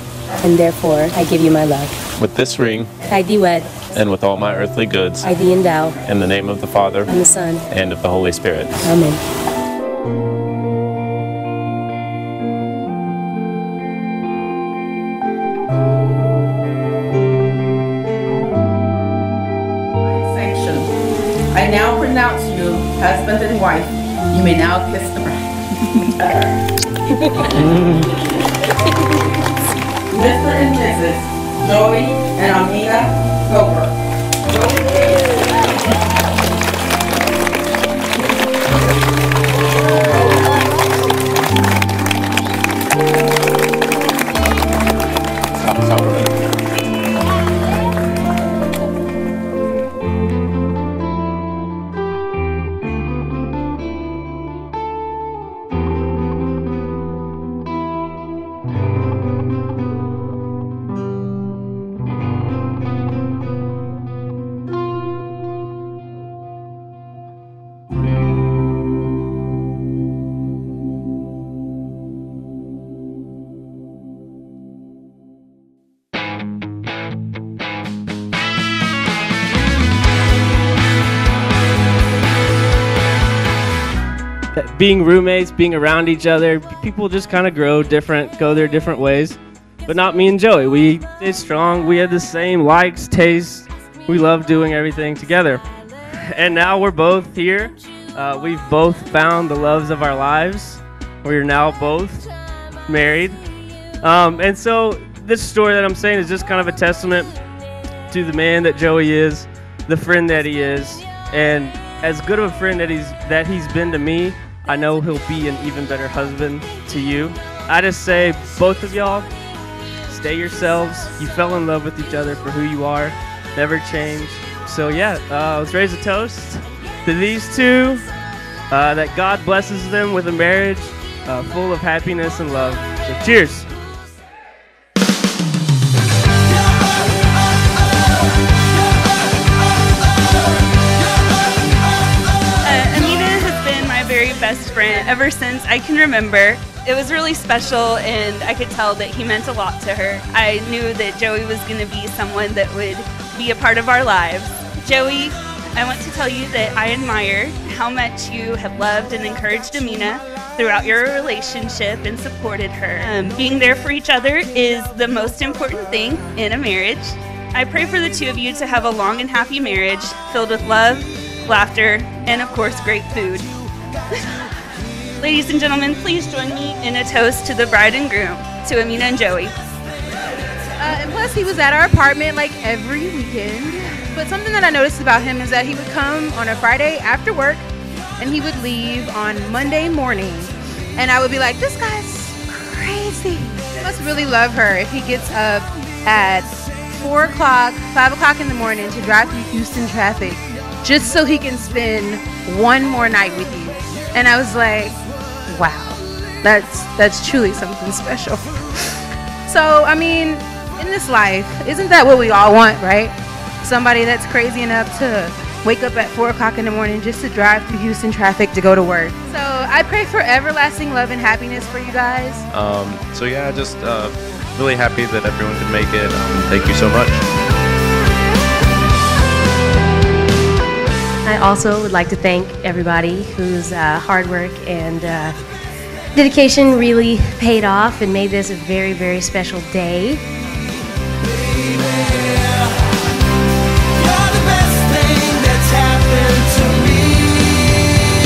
And therefore, I give you my love. With this ring, I thee wed, and with all my earthly goods, I thee endow, in the name of the Father, and the Son. and of the Holy Spirit. Amen. I now pronounce you husband and wife. You may now kiss the bride. Mr. and Mrs. Joey and Amina Goldberg. being roommates, being around each other, people just kind of grow different, go their different ways. But not me and Joey. We stayed strong. We had the same likes, tastes. We love doing everything together. And now we're both here. Uh, we've both found the loves of our lives. We're now both married. Um, and so this story that I'm saying is just kind of a testament to the man that Joey is, the friend that he is, and as good of a friend that he's that he's been to me, I know he'll be an even better husband to you. I just say both of y'all stay yourselves. You fell in love with each other for who you are. Never change. So yeah, uh, let's raise a toast to these two. Uh, that God blesses them with a marriage uh, full of happiness and love. So cheers. Ever since I can remember. It was really special, and I could tell that he meant a lot to her. I knew that Joey was going to be someone that would be a part of our lives. Joey, I want to tell you that I admire how much you have loved and encouraged Amina throughout your relationship and supported her. Um, being there for each other is the most important thing in a marriage. I pray for the two of you to have a long and happy marriage filled with love, laughter, and of course, great food. Ladies and gentlemen, please join me in a toast to the bride and groom, to Amina and Joey. Uh, and plus, he was at our apartment like every weekend. But something that I noticed about him is that he would come on a Friday after work and he would leave on Monday morning. And I would be like, this guy's crazy. He must really love her if he gets up at 4 o'clock, 5 o'clock in the morning to drive through Houston traffic just so he can spend one more night with you. And I was like, wow, that's, that's truly something special. So, I mean, in this life, isn't that what we all want, right? Somebody that's crazy enough to wake up at 4 o'clock in the morning just to drive through Houston traffic to go to work. So, I pray for everlasting love and happiness for you guys. Um, so yeah, just uh, really happy that everyone could make it. Um, thank you so much. I also would like to thank everybody whose uh, hard work and uh, dedication really paid off and made this a very, very special day. Baby.